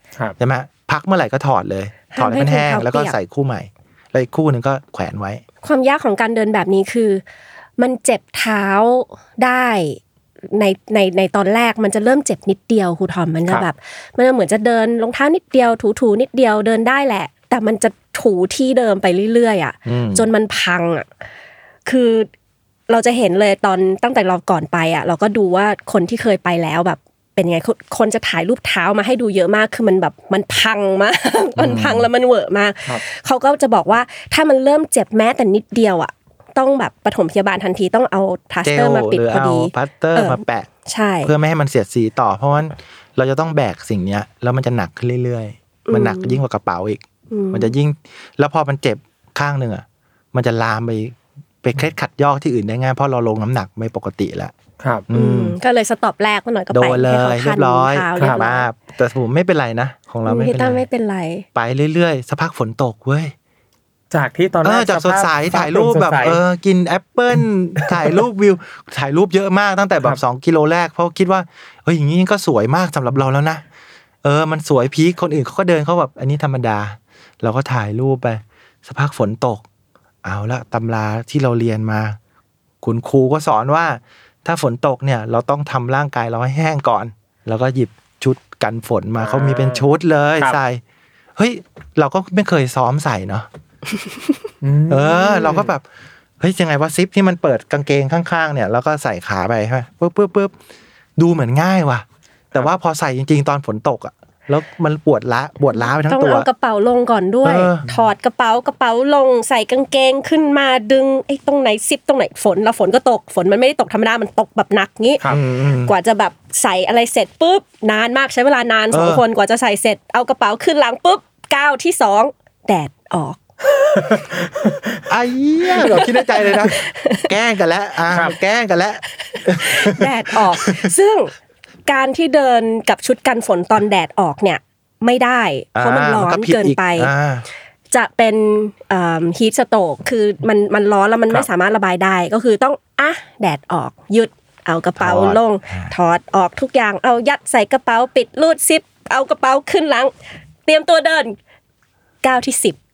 ครับ ใช่ไหมพักเมื่อไหร่ก็ถอดเลย ถอดให้มันแห้งแล้วก็ใส่คู่ใหม่แล้วอีกคู่หนึ่งก็แขวนไว้ ความยากของการเดินแบบนี้คือ มันเจ็บเท้าได้ในในในตอนแรกมันจะเริ่มเจ็บนิดเดียวครูทอมมัน ค จะ รับ แบบ มันจะเหมือนจะเดินรองเท้านิดเดียว ถูถูๆนิดเดียวเดินได้แหละ แต่มันจะถูที่เดิมไปเรื่อยๆอ่ะ อืม จนมันพังอ่ะ คือเราจะเห็นเลยตอนตั้งแต่เราก่อนไปอ่ะ เราก็ดูว่าคนที่เคยไปแล้วแบบ เป็นยังไงคนคนจะถ่ายรูปเท้ามาให้ดูเยอะมาก คือมันแบบมันพังมาก มันพังแล้วมันเหวอะมาก ครับ เขาก็จะบอกว่าถ้ามันเริ่มเจ็บแม้แต่นิดเดียวอ่ะ ต้องแบบปฐมพยาบาลทันทีต้องเอาพลาส เจ เตอ ล ร์มาปิ ห ด รือ พอ เอา ดี พลาสเตอร์ เออ มาแปะ ใช่ เพื่อไม่ให้มันเสียดสีต่อ เพราะว่าเราจะต้องแบกสิ่งเนี้ยแล้วมันจะหนักขึ้นเรื่อยๆ มันหนักยิ่งกว่ากระเป๋าอีก มันจะยิ่งแล้วพอมันเจ็บข้างหนึ่งอ่ะมันจะลามไปไปเคล็ดขัดยอกที่อื่นได้ง่ายเพราะเราลงน้ำหนักไม่ปกติแล้ว ครับ อืม ก็เลยสต็อปแรกมาหน่อยก็ โด ไป นเล ให้ขาย พัน เรียบร้อย เท้า ค เรีย รับบ ร้อย มากแต่ผมไม่เป็นไรนะ ของเราไม่ พี่ เป็น ตั้ม ไร ไม่เป็นไร ไปเรื่อยๆสักพักฝนตกเว้ย ใจ จากที่ตอนแร เอก อจากสดใส ภพ ถ่ายรูปแบบ สดใส เออกินแอปเปิ้ล ถ่ายรูปวิว ถ่ายรูปเยอะมากตั้งแต่คแบรับ บ สองกิโลแรกเพราะคิดว่าเฮ้ยอย่างนี้ก็สวยมากสำหรับเราแล้วนะเออ มันสวยพีคคนอื่นเขาก็เดินเขาแบบอันนี้ธรรมดา เราก็ถ่ายรูปไปสักพักฝนตก เอาละตำราที่เราเรียนมา คุณครูก็สอนว่า ถ้าฝนตกเนี่ย เราต้องทำร่างกายเราให้แห้งก่อน แล้วก็หยิบชุดกันฝนมาเขามีเป็นชุดเลย ครับ ใส่เฮ้ย เราก็ไม่เคยซ้อมใส่เนาะ ม เออเราก็แบบเฮ้ยยังไงว่าซิปที่มันเปิดกางเกงข้างๆเนี่ยแล้วก็ใส่ขาไปใช่ไหมปึ๊บปึ๊บปึ๊บดูเหมือนง่ายว่ะ แต่ว่าพอใส่จริงๆตอนฝนตกอ่ะแล้วมันปวดละปวดล้าไปทั้ ต้อง ง ตัว เอากระเป๋าลงก่อนด้วย เออ ถอดกระเป๋ากระเป๋าลงใส่กางเกงขึ้นมาดึงไอ้ตรงไหนซิปตรงไหนฝนแล้วฝนก็ตกฝนมันไม่ได้ตกธรรมดามันตกแบบหนักงี้ ครับ อืมอืม กว่าจะแบบใส่อะไรเสร็จปุ๊บนานมากใช้เวลานานสอง เออ คนกว่าจะใส่เสร็จเอากระเป๋าขึ้นหลังปุ๊บก้าวที่สองแดดออก ไอ้เหี้ยเราคิดในใจเลยนะแกล้งกันแล้วอ่ะ ครับ แกล้งกันแล้ว แดดออก ซึ่งการที่เดินกับชุดกันฝนตอนแดดออกเนี่ยไม่ได้ เพราะมันร้อนเกินไป อ่า จะเป็นฮีทสโตกคือมันมันร้อนแล้วมันไม่สามารถระบายได้ ก็คือต้องอ่ะแดดออกหยุดเอากระเป๋า ถอด ลง ถอดออกทุกอย่างเอายัดใส่กระเป๋าปิดรูดซิป เอากระเป๋าขึ้นหลัง เตรียมตัวเดินก้าวที่สิบ